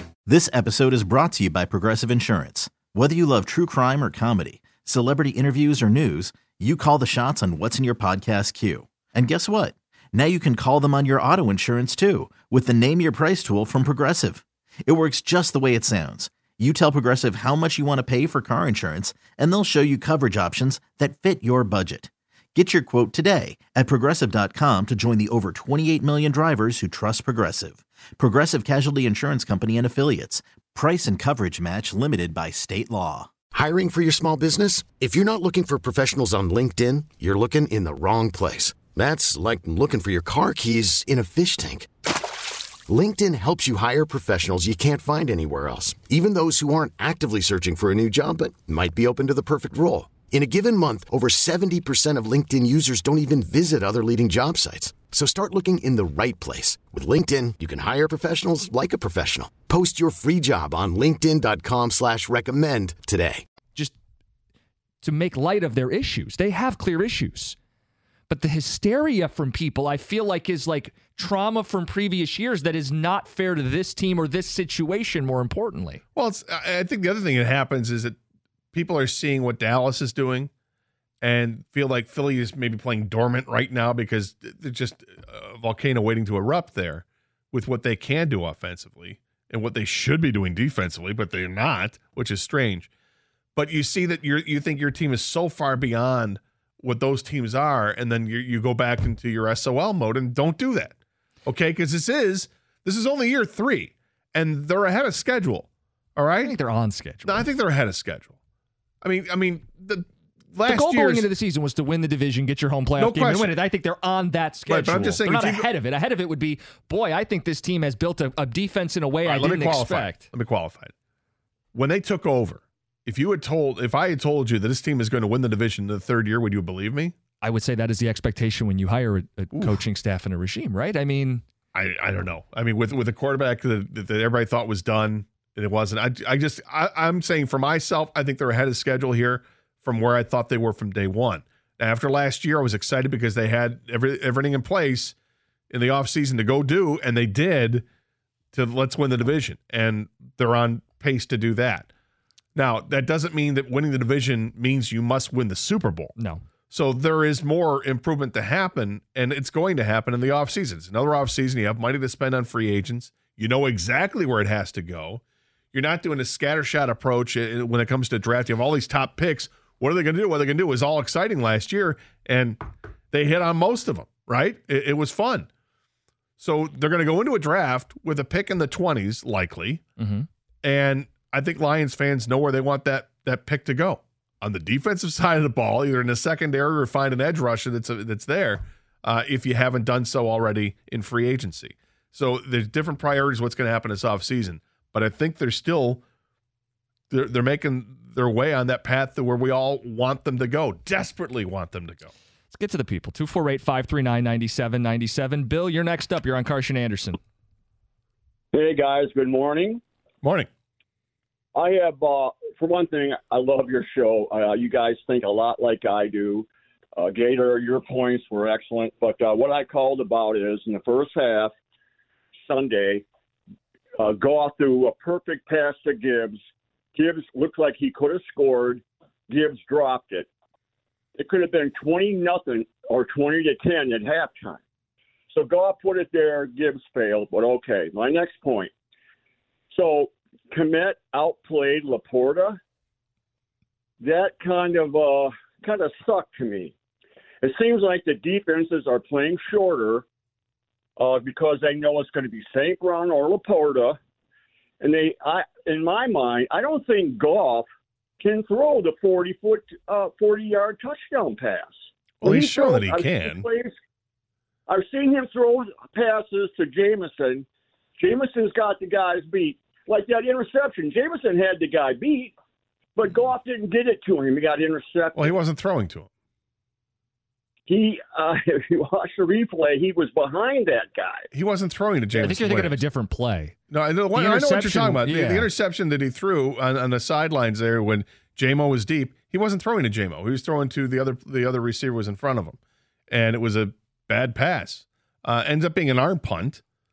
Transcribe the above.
This episode is brought to you by Progressive Insurance. Whether you love true crime or comedy, celebrity interviews or news, you call the shots on what's in your podcast queue. And guess what? Now you can call them on your auto insurance too with the Name Your Price tool from Progressive. It works just the way it sounds. You tell Progressive how much you want to pay for car insurance, and they'll show you coverage options that fit your budget. Get your quote today at progressive.com to join the over 28 million drivers who trust Progressive. Progressive Casualty Insurance Company and Affiliates. Price and coverage match limited by state law. Hiring for your small business? If you're not looking for professionals on LinkedIn, you're looking in the wrong place. That's like looking for your car keys in a fish tank. LinkedIn helps you hire professionals you can't find anywhere else, even those who aren't actively searching for a new job but might be open to the perfect role. In a given month, over 70% of LinkedIn users don't even visit other leading job sites. So start looking in the right place. With LinkedIn, you can hire professionals like a professional. Post your free job on linkedin.com slash recommend today. just to make light of their issues. They have clear issues. But the hysteria from people, I feel like, is like trauma from previous years that is not fair to this team or this situation, more importantly. Well, it's, I I think the other thing that happens is that people are seeing what Dallas is doing and feel like Philly is maybe playing dormant right now because they're just a volcano waiting to erupt there with what they can do offensively and what they should be doing defensively, but they're not, which is strange. But you see that you you think your team is so far beyond what those teams are, and then you you go back into your SOL mode and don't do that, okay? Because this is this is only year three, and they're ahead of schedule. All right, I think they're on schedule. no, I think they're ahead of schedule. I mean, I mean, the last the goal going into the season was to win the division, get your home playoff No game, and win it. I think they're on that schedule. Right, but I'm just saying, they're not you go- ahead of it. Ahead of it would be, boy, I think this team has built a, a defense in a way right, I let didn't me qualify. expect. Let me qualify. When they took over, if you had told, if I had told you that this team is going to win the division in the third year, would you believe me? I would say that is the expectation when you hire a, a coaching staff and a regime, right? I mean, I, I don't know. I mean, with with a quarterback that, that everybody thought was done, and it wasn't. I, I just I, I'm saying for myself, I think they're ahead of schedule here from where I thought they were from day one. After last year, I was excited because they had every, everything in place in the offseason to go do, and they did to let's win the division, and they're on pace to do that. Now, that doesn't mean that winning the division means you must win the Super Bowl. no. So there is more improvement to happen, and it's going to happen in the offseason. It's another offseason. You have money to spend on free agents. You know exactly where it has to go. You're not doing a scattershot approach uh, when it comes to draft. You have all these top picks. What are they going to do? What are they're going to do It was all exciting last year, and they hit on most of them, right? It, it was fun. So they're going to go into a draft with a pick in the 20s, likely. Mhm. And I think Lions fans know where they want that that pick to go. On the defensive side of the ball, either in the secondary or find an edge rusher that's that's there. Uh, if you haven't done so already in free agency, so there's different priorities. What's going to happen this offseason. but I think they're still they're, they're making their way on that path to where we all want them to go, desperately want them to go. Let's get to the people. 248 539 9797. Bill, you're next up. You're on Karsch and Anderson. Hey guys, good morning. Morning. I have, uh, for one thing, I love your show. Uh, you guys think a lot like I do. Uh, Gator, your points were excellent, but uh, what I called about is in the first half, Sunday, uh, Goff threw a perfect pass to Gibbs. Gibbs looked like he could have scored. Gibbs dropped it. It could have been 20 nothing or 20 to 10 at halftime. So Goff put it there. Gibbs failed, but okay. My next point. So Kmet outplayed LaPorta. That kind of uh, kind of sucked to me. It seems like the defenses are playing shorter uh, because they know it's going to be St. Brown or LaPorta, and they, I, in my mind, I don't think Goff can throw the forty foot, uh, forty yard touchdown pass. Well, When he's shown throws- that he I've can. plays- I've seen him throw passes to Jameson. Jameson's got the guys beat. Like that interception, Jameson had the guy beat, but Goff didn't get it to him. He got intercepted. Well, he wasn't throwing to him. He, uh, if you watch the replay, he was behind that guy. He wasn't throwing to James. I think you're thinking of a different play. No, I know, what, I know what you're talking about. The, the interception that he threw on, on the sidelines there when Jamo was deep, he wasn't throwing to Jamo. He was throwing to the other the other receiver was in front of him, and it was a bad pass. Uh, ends up being an arm punt.